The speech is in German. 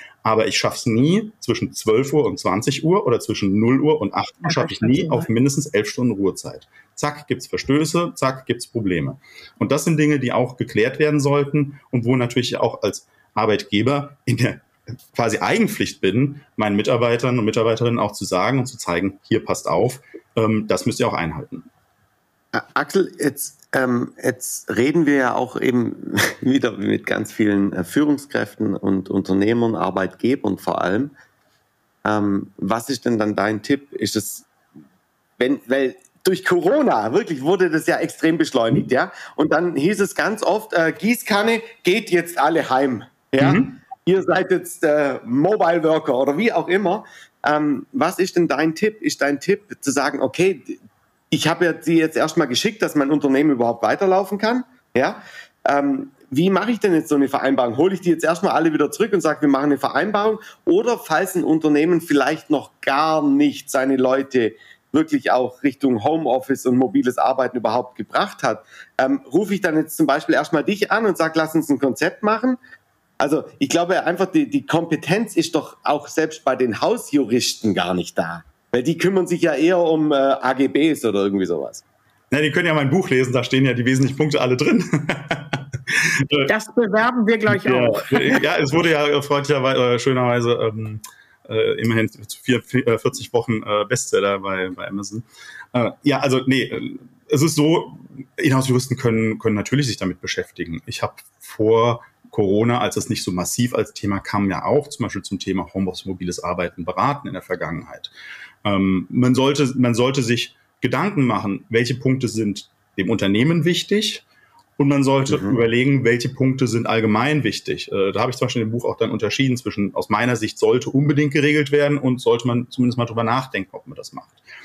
Aber ich schaffe es nie zwischen 12 Uhr und 20 Uhr oder zwischen 0 Uhr und 8 Uhr schaffe ich nie auf mindestens 11 Stunden Ruhezeit. Zack, gibt's Verstöße, zack, gibt's Probleme. Und das sind Dinge, die auch geklärt werden sollten und wo natürlich auch als Arbeitgeber in der quasi Eigenpflicht bin, meinen Mitarbeitern und Mitarbeiterinnen auch zu sagen und zu zeigen, hier passt auf, ähm, das müsst ihr auch einhalten. Axel, jetzt, ähm, jetzt reden wir ja auch eben wieder mit ganz vielen äh, Führungskräften und Unternehmern, Arbeitgebern vor allem. Ähm, was ist denn dann dein Tipp? Ist es, wenn, weil durch Corona wirklich wurde das ja extrem beschleunigt, ja? Und dann hieß es ganz oft, äh, Gießkanne geht jetzt alle heim. Ja? Mhm. Ihr seid jetzt äh, Mobile Worker oder wie auch immer. Ähm, was ist denn dein Tipp? Ist dein Tipp zu sagen, okay, ich habe ja die jetzt erstmal geschickt, dass mein Unternehmen überhaupt weiterlaufen kann. Ja? Ähm, wie mache ich denn jetzt so eine Vereinbarung? Hole ich die jetzt erstmal alle wieder zurück und sage, wir machen eine Vereinbarung? Oder falls ein Unternehmen vielleicht noch gar nicht seine Leute wirklich auch Richtung Homeoffice und mobiles Arbeiten überhaupt gebracht hat, ähm, rufe ich dann jetzt zum Beispiel erstmal dich an und sage, lass uns ein Konzept machen also ich glaube einfach, die, die Kompetenz ist doch auch selbst bei den Hausjuristen gar nicht da. Weil die kümmern sich ja eher um äh, AGBs oder irgendwie sowas. Ja, die können ja mein Buch lesen, da stehen ja die wesentlichen Punkte alle drin. das bewerben wir gleich ja, auch. ja, es wurde ja freundlicherweise, äh, schönerweise ähm, äh, immerhin zu 40 äh, Wochen äh, Bestseller bei, bei Amazon. Äh, ja, also nee, äh, es ist so, Inhouse-Juristen können, können natürlich sich damit beschäftigen. Ich habe vor Corona, als es nicht so massiv als Thema kam, ja auch zum Beispiel zum Thema Homeoffice, mobiles Arbeiten beraten in der Vergangenheit. Ähm, man, sollte, man sollte sich Gedanken machen, welche Punkte sind dem Unternehmen wichtig und man sollte mhm. überlegen, welche Punkte sind allgemein wichtig. Äh, da habe ich zum Beispiel im Buch auch dann unterschieden zwischen, aus meiner Sicht sollte unbedingt geregelt werden und sollte man zumindest mal drüber nachdenken, ob man das macht.